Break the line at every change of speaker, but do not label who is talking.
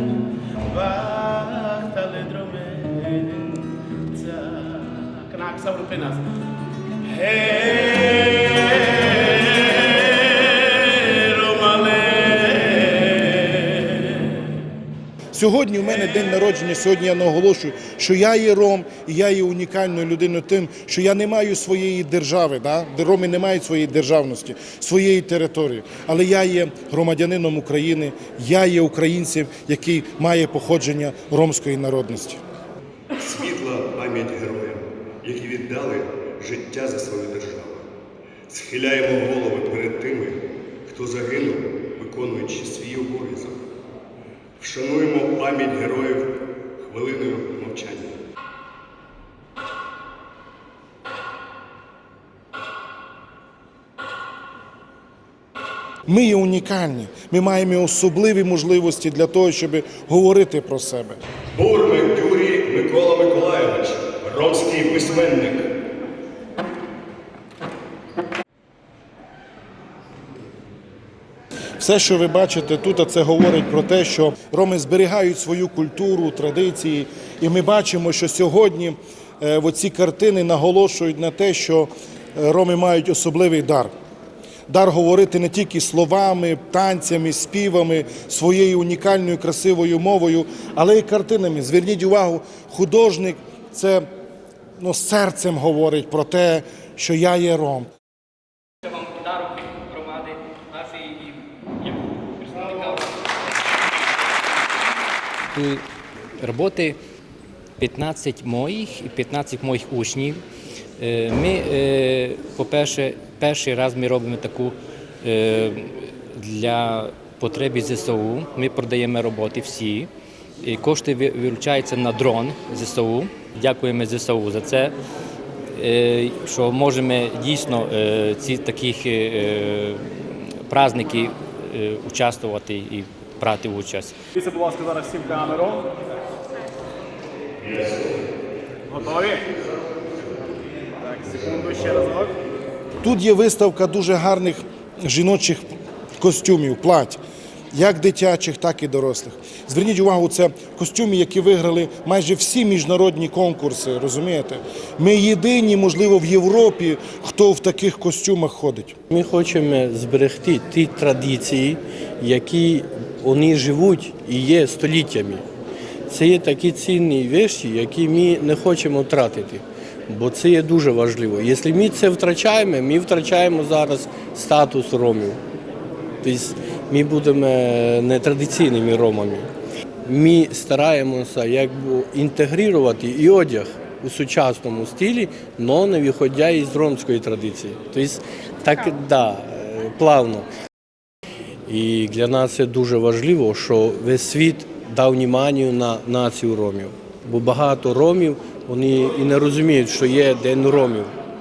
Saul Penas.
Сьогодні у мене день народження. Сьогодні я наголошую, що я є ром, і я є унікальною людиною тим, що я не маю своєї держави, да? роми не мають своєї державності, своєї території. Але я є громадянином України, я є українцем, який має походження ромської народності.
Світла пам'ять героям, які віддали життя за свою державу. Схиляємо голови перед тими, хто загинув, виконуючи свій обов'язок. Вшануємо пам'ять героїв хвилиною мовчання.
Ми є унікальні, ми маємо особливі можливості для того, щоб говорити про себе.
Бурмик Юрій Микола Миколайович, ромський письменник.
Все, що ви бачите тут, це говорить про те, що роми зберігають свою культуру, традиції. І ми бачимо, що сьогодні е, оці картини наголошують на те, що е, роми мають особливий дар. Дар говорити не тільки словами, танцями, співами, своєю унікальною красивою мовою, але й картинами. Зверніть увагу, художник це ну, серцем говорить про те, що я є ром.
Це вам подарок від громади нашої і як представника. Тут роботи 15 моїх і 15 моїх учнів. Е, Ми, е, по-перше, перший раз ми робимо таку е, для потреби ЗСУ. Ми продаємо роботи всі. І кошти ви- вилучаються на дрон ЗСУ. Дякуємо ЗСУ за це. Що можемо дійсно ці таких праздники участвувати і брати участь.
Дивіться, будь ласка, зараз всім камеру. Готові? Так, секунду, ще разок.
Тут є виставка дуже гарних жіночих костюмів, плать, як дитячих, так і дорослих. Зверніть увагу, це костюми, які виграли майже всі міжнародні конкурси. Розумієте? Ми єдині, можливо, в Європі, хто в таких костюмах ходить.
Ми хочемо зберегти ті традиції, які вони живуть і є століттями. Це є такі цінні речі, які ми не хочемо втратити, бо це є дуже важливо. Якщо ми це втрачаємо, ми втрачаємо зараз статус ромів. Тобто ми будемо нетрадиційними ромами. Ми стараємося якби інтегрувати і одяг у сучасному стилі, але не виходя із ромської традиції. Тобто так да, е, плавно. І для нас це дуже важливо, що весь світ дав увагу на націю ромів. Бо багато ромів вони і не розуміють, що є День ромів.